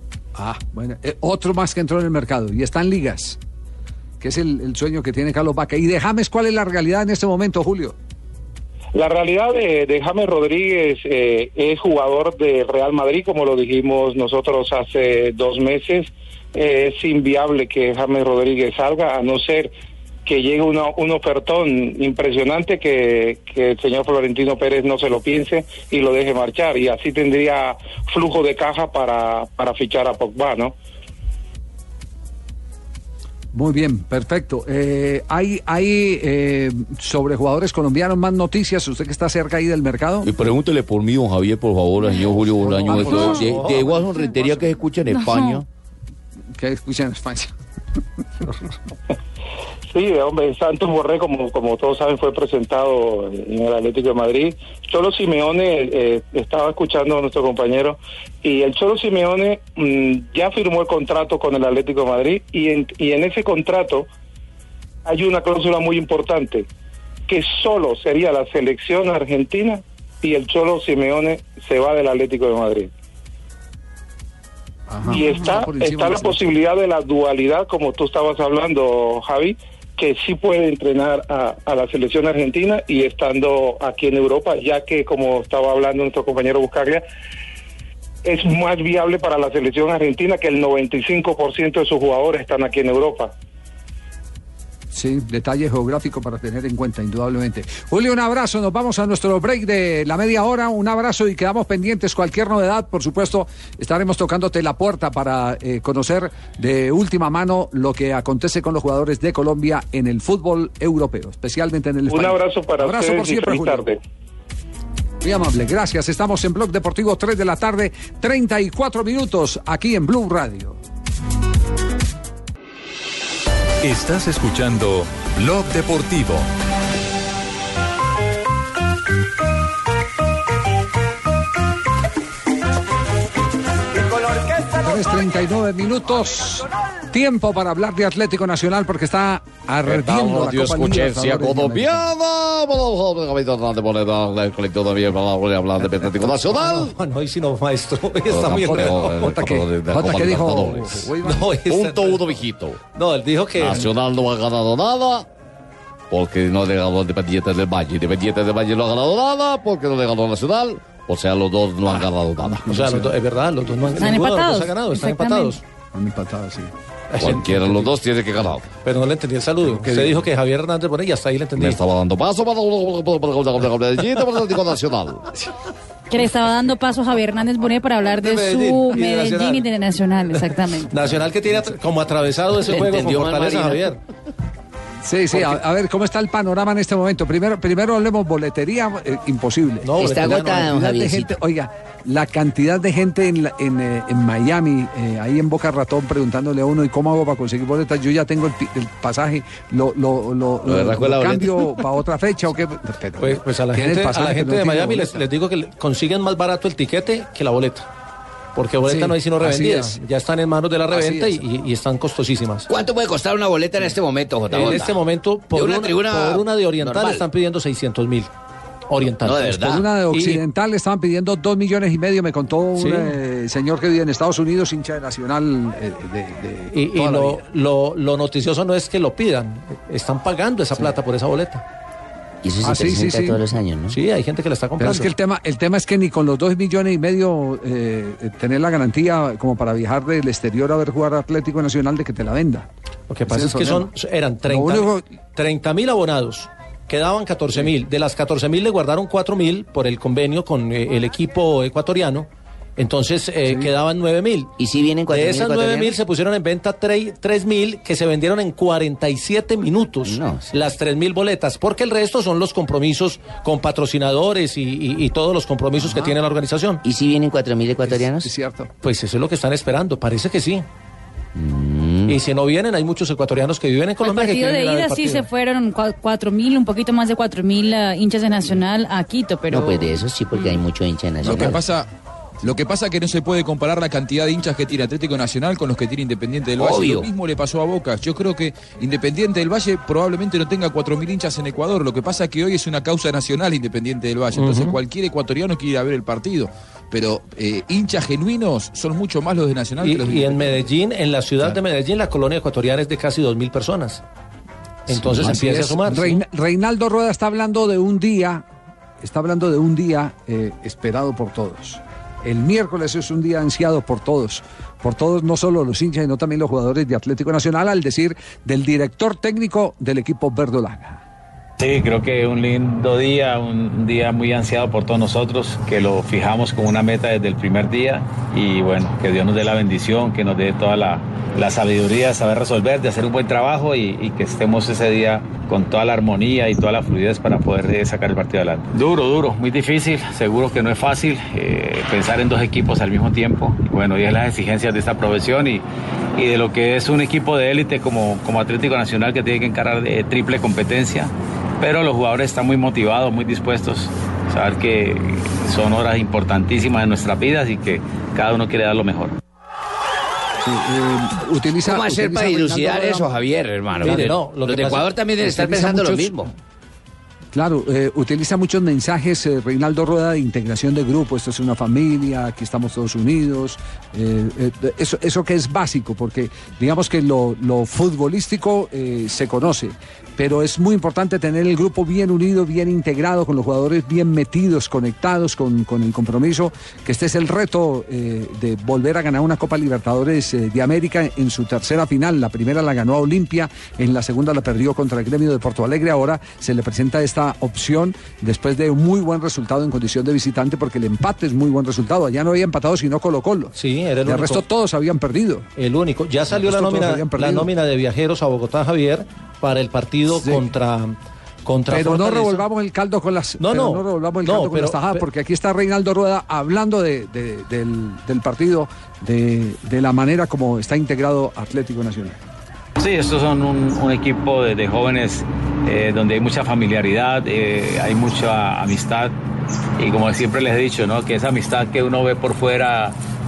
Ah, bueno, eh, otro más que entró en el mercado y está en ligas, que es el, el sueño que tiene Carlos Vaca. Y de James, ¿cuál es la realidad en este momento, Julio? La realidad de, James Rodríguez eh, es jugador de Real Madrid, como lo dijimos nosotros hace dos meses. Eh, es inviable que James Rodríguez salga, a no ser que llegue una- un ofertón impresionante que, que el señor Florentino Pérez no se lo piense y lo deje marchar. Y así tendría flujo de caja para, para fichar a Pogba, ¿no? Muy bien, perfecto. Eh, ¿Hay, hay eh, sobre jugadores colombianos más noticias? ¿Usted que está cerca ahí del mercado? Y pregúntele por mí, don Javier, por favor, al señor Julio Bolaño, de, de, de Guasón Rentería que se escucha en No. España. ¿Qué escuchan en España? Sí, hombre, Santos Borré, como, como todos saben, fue presentado en el Atlético de Madrid. Cholo Simeone, eh, estaba escuchando a nuestro compañero, y el Cholo Simeone mm, ya firmó el contrato con el Atlético de Madrid, y en, y en ese contrato hay una cláusula muy importante, que solo sería la selección argentina y el Cholo Simeone se va del Atlético de Madrid. Y está, está la posibilidad de la dualidad, como tú estabas hablando, Javi, que sí puede entrenar a, la selección argentina y estando aquí en Europa, ya que, como estaba hablando nuestro compañero Buscaglia, es más viable para la selección argentina que el 95% de sus jugadores están aquí en Europa. Sí, detalle geográfico para tener en cuenta, indudablemente. Julio, un abrazo. Nos vamos a nuestro break de la media hora. Un abrazo y quedamos pendientes. Cualquier novedad, por supuesto, estaremos tocándote la puerta para eh, conocer de última mano lo que acontece con los jugadores de Colombia en el fútbol europeo, especialmente en el Un español. abrazo para abrazo ustedes por y siempre, feliz Julio. tarde. Muy amable, gracias. Estamos en Blog Deportivo 3 de la tarde, 34 minutos, aquí en Blue Radio. Estás escuchando Blog Deportivo. 3.39 minutos. Tiempo para hablar de Atlético Nacional porque está ardiendo la Dios Copa de Atlético Nacional. No, no, y si no, maestro. Está muy ¿qué dijo? Punto uno, mijito. No, él dijo que. Nacional no ha ganado nada porque no le ganó Independiente del Valle. Independiente del Valle no ha ganado nada porque no le ganó Nacional. O sea, los dos no han ganado nada. O sea, los dos- es verdad, los dos no han, Están ninguno de los dos empatados, ha ganado, están empatados. Han empatado, sí. Cualquiera de los dos tiene que ganar. Pero no le entendí el saludo. Usted dijo que Javier Hernández por ahí, hasta ahí le entendí. Me estaba dando paso para Atlético Nacional. Que le estaba dando paso a Javier Hernández Bonet para hablar de, De Medellín su y de Medellín Nacional. y de Nacional, exactamente. Nacional que tiene como atravesado ese juego con Fortaleza. Javier. Sí, sí, a, a ver, ¿cómo está el panorama en este momento? Primero, primero hablemos boletería, eh, imposible. No, Está agotada, Javiercito. gente, oiga, la cantidad de gente en, la- en, eh, en Miami, eh, ahí en Boca Ratón, preguntándole a uno, ¿y cómo hago para conseguir boletas? Yo ya tengo el, pi- el pasaje, lo, lo, lo, Lo cambio para otra fecha o qué. Pero, Pues, pues a la gente, a la gente no de Miami les, les digo que consiguen más barato el tiquete que la boleta. Porque boleta Sí, no hay sino así revendida. es. Ya están en manos de la reventa y, es. y- y están costosísimas. ¿Cuánto puede costar una boleta en este momento, J. En este momento, por una una, tribuna por una de Oriental normal. están pidiendo 600 mil. Oriental. No, de Pues, verdad. Por una de Y- Occidental le estaban pidiendo dos millones y medio, me contó un Sí. eh, señor que vive en Estados Unidos, hincha de Nacional eh, de, de Y, y lo, lo noticioso no es que lo pidan, están pagando esa plata por esa boleta. Y eso se Ah, sí, sí, presenta sí. todos los años, ¿no? Sí, hay gente que la está Pero comprando. es que el tema, el tema es que ni con los dos millones y medio eh, tener la garantía como para viajar del exterior a ver jugar Atlético Nacional de que te la venda. Lo que pasa es que son, eran Lo 30 único- 30 mil abonados. Quedaban 14 mil. De las 14 mil le guardaron 4 mil por el convenio con eh, el equipo ecuatoriano. Entonces eh, quedaban 9 mil. ¿Y si vienen 4 De esas 9 mil se pusieron en venta 3 mil que se vendieron en 47 minutos. No, sí. Las 3 mil boletas. Porque el resto son los compromisos con patrocinadores y, y- y todos los compromisos que tiene la organización. ¿Y si vienen 4 mil ecuatorianos? Es cierto. Pues eso es lo que están esperando. Parece que sí. Mm. Y si no vienen, hay muchos ecuatorianos que viven en El Colombia que partido quieren de ida el sí se fueron cua- cuatro mil, un poquito más de cuatro mil eh, hinchas de Nacional a Quito, pero... No, pues de eso sí, porque hay mucho hincha Lo que nacional. pasa, lo que pasa es que no se puede comparar la cantidad de hinchas que tiene Atlético Nacional con los que tiene Independiente del Valle. Obvio. Lo mismo le pasó a Boca. Yo creo que Independiente del Valle probablemente no tenga 4.000 hinchas en Ecuador. Lo que pasa es que hoy es una causa nacional Independiente del Valle. Entonces cualquier ecuatoriano quiere ir a ver el partido. Pero eh, hinchas genuinos son mucho más los de Nacional Y, que los de y en. Medellín, en la ciudad de Medellín, la colonia ecuatoriana es de casi 2.000 personas. Entonces empieza a sumar. Reinaldo Rueda está hablando de un día, está hablando de un día eh, esperado por todos. El miércoles es un día ansiado por todos, por todos, no solo los hinchas, sino también los jugadores de Atlético Nacional, al decir del director técnico del equipo verdolaga. Sí, creo que un lindo día, un día muy ansiado por todos nosotros, que lo fijamos como una meta desde el primer día y bueno, que Dios nos dé la bendición, que nos dé toda la, la sabiduría de saber resolver, de hacer un buen trabajo y, que estemos ese día con toda la armonía y toda la fluidez para poder eh, sacar el partido adelante. Duro, duro, muy difícil, seguro que no es fácil eh, pensar en dos equipos al mismo tiempo. Bueno, y es las exigencias de esta profesión y, y de lo que es un equipo de élite como, como Atlético Nacional que tiene que encarar eh, triple competencia pero los jugadores están muy motivados, muy dispuestos, saber que son horas importantísimas en nuestras vidas y que cada uno quiere dar lo mejor. eh, utiliza, ¿Cómo hacer utiliza para dilucidar eso, Javier, hermano? Mire, no, lo los de pasa- Ecuador también deben estar pensando lo mismo. Claro, eh, utiliza muchos mensajes, eh, Reinaldo Rueda, de integración de grupo. Esto es una familia, aquí estamos todos unidos. eh, eh, eso, eso que es básico, porque digamos que lo, lo futbolístico eh, se conoce, pero es muy importante tener el grupo bien unido, bien integrado, con los jugadores bien metidos, conectados con, con el compromiso, que este es el reto eh, de volver a ganar una Copa Libertadores eh, de América en su tercera final. La primera la ganó a Olimpia, en la segunda la perdió contra el gremio de Porto Alegre. Ahora se le presenta esta opción después de un muy buen resultado en condición de visitante, porque el empate es muy buen resultado. Allá no había empatado sino Colo Colo. Sí, era el único. resto todos habían perdido. El único. Ya salió la nómina, la nómina de viajeros a Bogotá, Javier, para el partido contra, contra Pero no revolvamos el caldo con las No, pero no. revolvamos el No, caldo con las tajadas, porque aquí está Reinaldo Rueda hablando de, de- del, del partido, de, de la manera como está integrado Atlético Nacional. Sí, estos son un, un equipo de, de jóvenes eh, donde hay mucha familiaridad, eh, hay mucha amistad y como siempre les he dicho, ¿no? que esa amistad que uno ve por fuera,